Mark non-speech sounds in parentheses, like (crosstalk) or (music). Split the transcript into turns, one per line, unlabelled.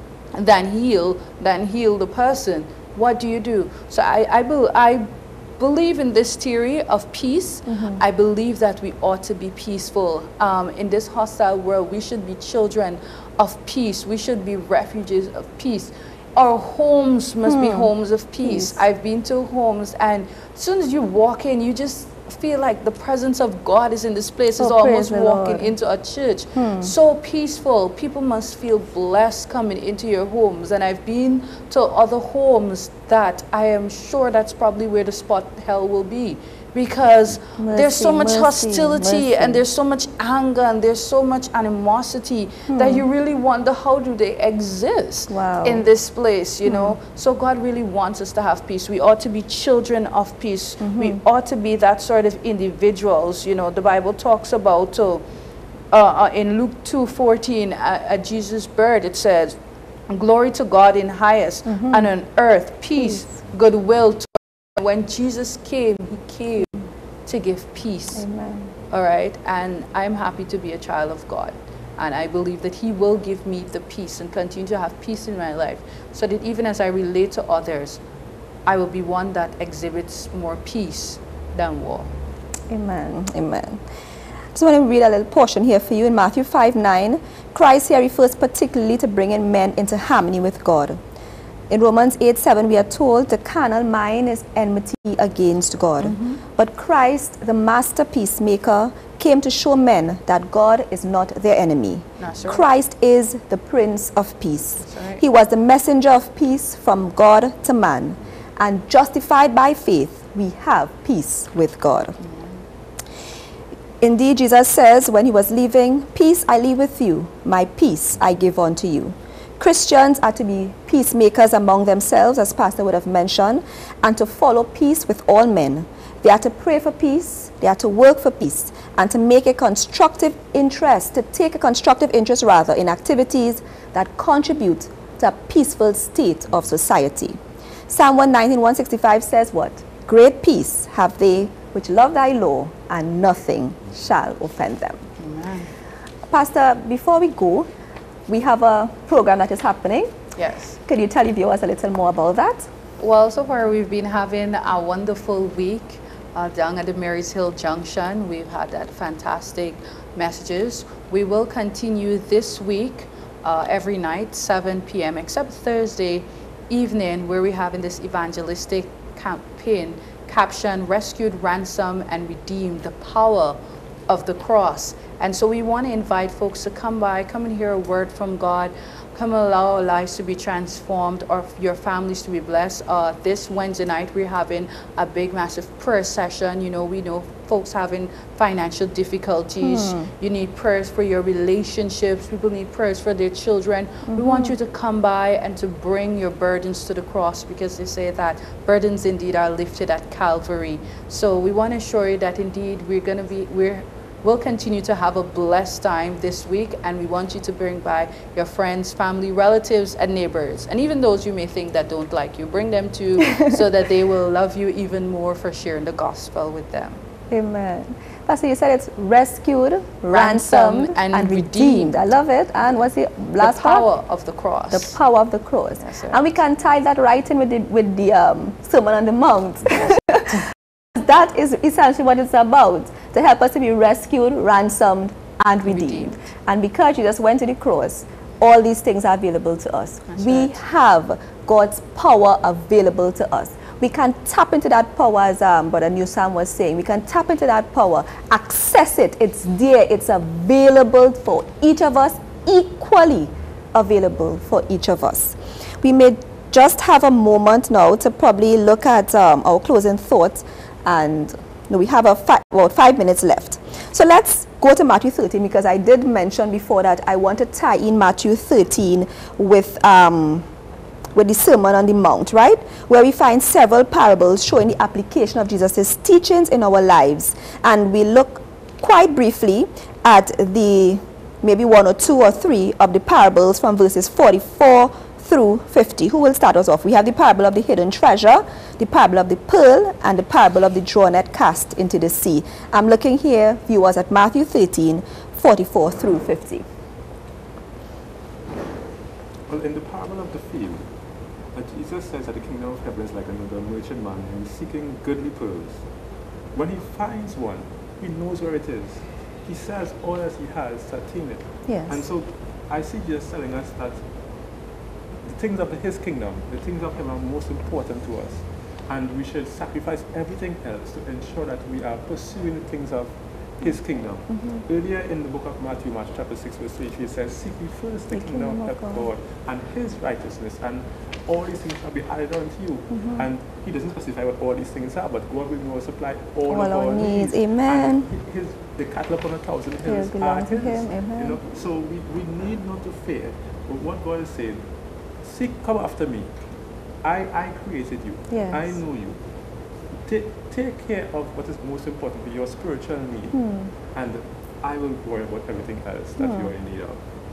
than heal than heal the person? What do you do? So i i, bel I believe in this theory of peace i believe that we ought to be peaceful. Um, in this hostile world we should be children of peace. We should be refugees of peace. Our homes must be homes of peace. I've been to homes, and as soon as you walk in, you just feel like the presence of God is in this place. It's
Oh,
almost walking
Lord.
into a church. Hmm. So peaceful. People must feel blessed coming into your homes. And I've been to other homes that I am sure that's probably where the spot hell will be. Because there's so much
mercy,
hostility
mercy.
and there's so much anger and there's so much animosity that you really wonder how do they exist
Wow.
in this place, you know? So God really wants us to have peace. We ought to be children of peace. We ought to be that sort of individuals. You know, the Bible talks about uh, uh, uh, in Luke 2:14 at, at Jesus' birth, it says, "Glory to God in highest, and on earth peace, goodwill." To when Jesus came, He came to give peace.
Amen.
All right, and I'm happy to be a child of God. And I believe that He will give me the peace and continue to have peace in my life so that even as I relate to others, I will be one that exhibits more peace than war.
Amen. Amen. Just want to read a little portion here for you in Matthew 5 9. Christ here refers particularly to bringing men into harmony with God. In Romans 8 7, we are told the carnal mind is enmity against God. But Christ, the master peacemaker, came to show men that God is not their enemy.
That's right.
Christ is the Prince of Peace.
Right.
He was the messenger of peace from God to man. And justified by faith, we have peace with God. Indeed, Jesus says when he was leaving, Peace I leave with you, my peace I give unto you. Christians are to be peacemakers among themselves, as Pastor would have mentioned, and to follow peace with all men. They are to pray for peace, they are to work for peace, and to make a constructive interest, to take a constructive interest rather in activities that contribute to a peaceful state of society. Psalm 119, 165 says what? Great peace have they which love thy law, and nothing shall offend them. Pastor, before we go, we have a program that is happening.
Yes.
Could you tell the viewers a little more about that?
Well, so far we've been having a wonderful week uh, down at the Marys Hill Junction. We've had that fantastic messages. We will continue this week uh, every night, 7 p.m., except Thursday evening, where we're having this evangelistic campaign captioned Rescued, Ransom, and Redeemed the Power of the Cross. And so we want to invite folks to come by, come and hear a word from God, come allow our lives to be transformed or your families to be blessed. Uh, this Wednesday night, we're having a big, massive prayer session. You know, we know folks having financial difficulties. You need prayers for your relationships. People need prayers for their children. We want you to come by and to bring your burdens to the cross because they say that burdens indeed are lifted at Calvary. So we want to assure you that indeed we're going to be, we're We'll continue to have a blessed time this week, and we want you to bring by your friends, family, relatives, and neighbors. And even those you may think that don't like you, bring them too (laughs) so that they will love you even more for sharing the gospel with them.
Amen. Pastor, you said it's rescued,
Ransomed,
ransomed,
and
and,
redeemed.
redeemed. I love it. And what's the last
the
part?
power of the cross.
The power of the cross.
Right.
And we can tie that right in with the, with the um, Sermon on the Mount. (laughs) that is essentially what it's about to help us to be rescued, ransomed, and redeemed.
Redeemed.
And because Jesus went to the cross, all these things are available to us.
That's
we
right.
have God's power available to us. We can tap into that power, as um, Brother Newsome was saying. We can tap into that power, access it. It's there. It's available for each of us, equally available for each of us. We may just have a moment now to probably look at um, our closing thoughts, and no, we have a fi- about five minutes left. So let's go to Matthew 13 because I did mention before that I want to tie in Matthew 13 with. Um, with the Sermon on the Mount, right? Where we find several parables showing the application of Jesus' teachings in our lives. And we look quite briefly at the maybe one or two or three of the parables from verses 44 through 50. Who will start us off? We have the parable of the hidden treasure, the parable of the pearl, and the parable of the draw net cast into the sea. I'm looking here, viewers, at Matthew 13, 44 through 50.
Well, in the parable of the field, uh, Jesus says that the kingdom of heaven is like another merchant man who is seeking goodly pearls. When he finds one, he knows where it is. He sells all that he has to attain it.
Yes.
And so I see Jesus telling us that things of his kingdom, the things of him are most important to us. And we should sacrifice everything else to ensure that we are pursuing the things of his kingdom. Mm-hmm. Earlier in the book of Matthew, Matthew chapter 6, verse 3, he says, Seek ye first the,
The
kingdom,
kingdom
of
of
God and his righteousness, and all these things shall be added unto you. Mm-hmm. And he doesn't specify what all these things are, but God will supply all,
All
of
our
our
needs.
needs.
Amen.
And his, the cattle upon a thousand hills are his.
him. Amen.
You know, so we, we need not to fear. But what God is saying, seek, come after me. I, I created you.
Yes.
I know you. Take, take care of what is most important for your spiritual need.
Hmm.
And I will worry about everything else that you are in need of.